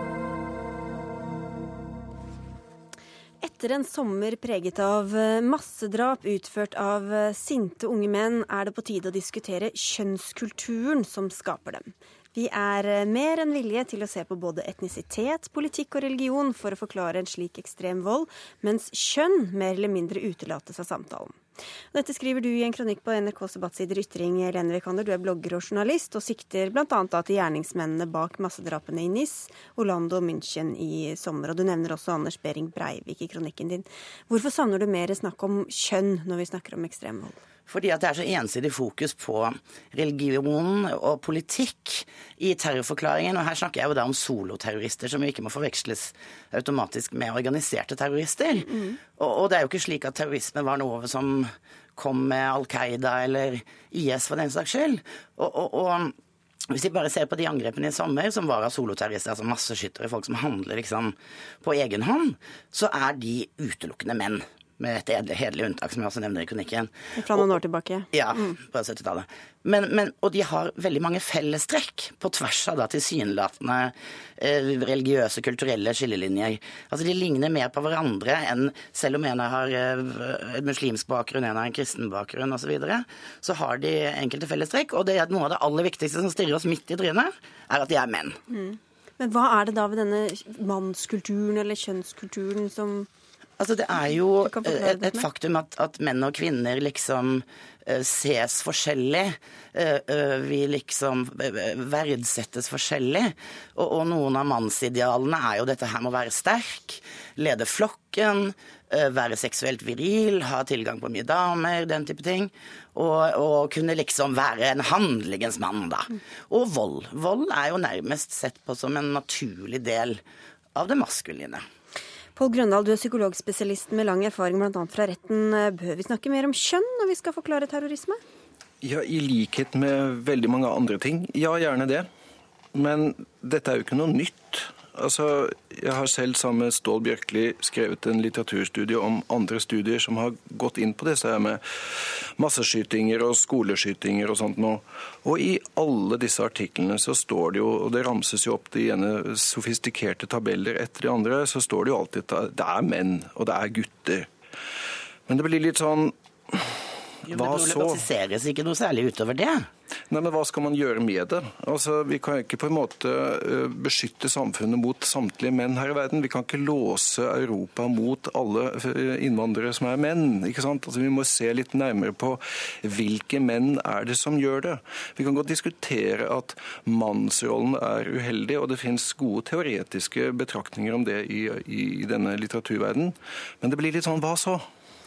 Etter en sommer preget av eh, massedrap utført av eh, sinte unge menn, er det på tide å diskutere kjønnskulturen som skaper dem. Vi er eh, mer enn villige til å se på både etnisitet, politikk og religion for å forklare en slik ekstrem vold, mens kjønn mer eller mindre utelates av samtalen. Dette skriver du i en kronikk på NRKs debattsider Ytring. Lene Vikander, du er blogger og journalist, og sikter bl.a. til gjerningsmennene bak massedrapene i Nis, Orlando og München i sommer. Og du nevner også Anders Behring Breivik i kronikken din. Hvorfor savner du mer snakk om kjønn når vi snakker om ekstremvold? Fordi at det er så ensidig fokus på religion og politikk i terrorforklaringen. Og her snakker jeg jo da om soloterrorister, som jo ikke må forveksles automatisk med organiserte terrorister. Mm. Og, og, det er jo ikke slik at terrorisme var noe som kom med Al Qaida eller IS for den saks skyld. og, og, og hvis vi bare ser på de angrepene i sommer, som var av soloterrorister, altså masseskyttere, folk som handler liksom på egen hånd, så er de utelukkende menn med et hederlig unntak, som jeg også nevner i kronikken. Fra noen år tilbake? Ja, mm. på 70-tallet. Men, men, og de har veldig mange fellestrekk på tvers av da tilsynelatende eh, religiøse, kulturelle skillelinjer. Altså De ligner mer på hverandre enn selv om en har eh, en muslimsk bakgrunn, en har en kristen bakgrunn osv. Så, videre, så har de enkelte fellestrekk. Og det er noe av det aller viktigste som stirrer oss midt i trynet, er at de er menn. Mm. Men hva er det da ved denne mannskulturen eller kjønnskulturen som Altså, det er jo et, et faktum at, at, menn og kvinner liksom uh, ses forskjellig. Uh, uh, vi liksom verdsettes forskjellig. Og, og, noen av mannsidealene er jo dette her med å være sterk, lede flokken, være seksuelt viril, ha tilgang på mye damer, den type ting. Og, og, kunne liksom være en handlingens mann, da. Og vold. Vold er jo nærmest sett på som en naturlig del av det maskuline. Pål Grøndal, du er psykologspesialist med lang erfaring bl.a. fra retten. Bør vi snakke mer om kjønn når vi skal forklare terrorisme? Ja, I likhet med veldig mange andre ting. Ja, gjerne det. Men dette er jo ikke noe nytt. Altså, jeg har selv sammen med Stål Bjørkli skrevet en litteraturstudie om andre studier som har gått inn på disse her med masseskytinger og skoleskytinger og sånt noe. Og i alle disse artiklene så står det jo, og det ramses jo opp de ene sofistikerte tabeller etter de andre, så står det jo alltid at det er menn, og det er gutter. Men det blir litt sånn hva så? Det problematiseres ikke noe særlig utover det. Nei, men Hva skal man gjøre med det? Altså, Vi kan ikke på en måte eh, beskytte samfunnet mot samtlige menn her i verden. Vi kan ikke låse Europa mot alle eh, innvandrere som er menn. ikke sant? Altså, Vi må se litt nærmere på hvilke menn er det som gjør det. Vi kan godt diskutere at mannsrollen er uheldig, og det finnes gode teoretiske betraktninger om det i, i, i denne litteraturverdenen. Men det blir litt sånn hva så?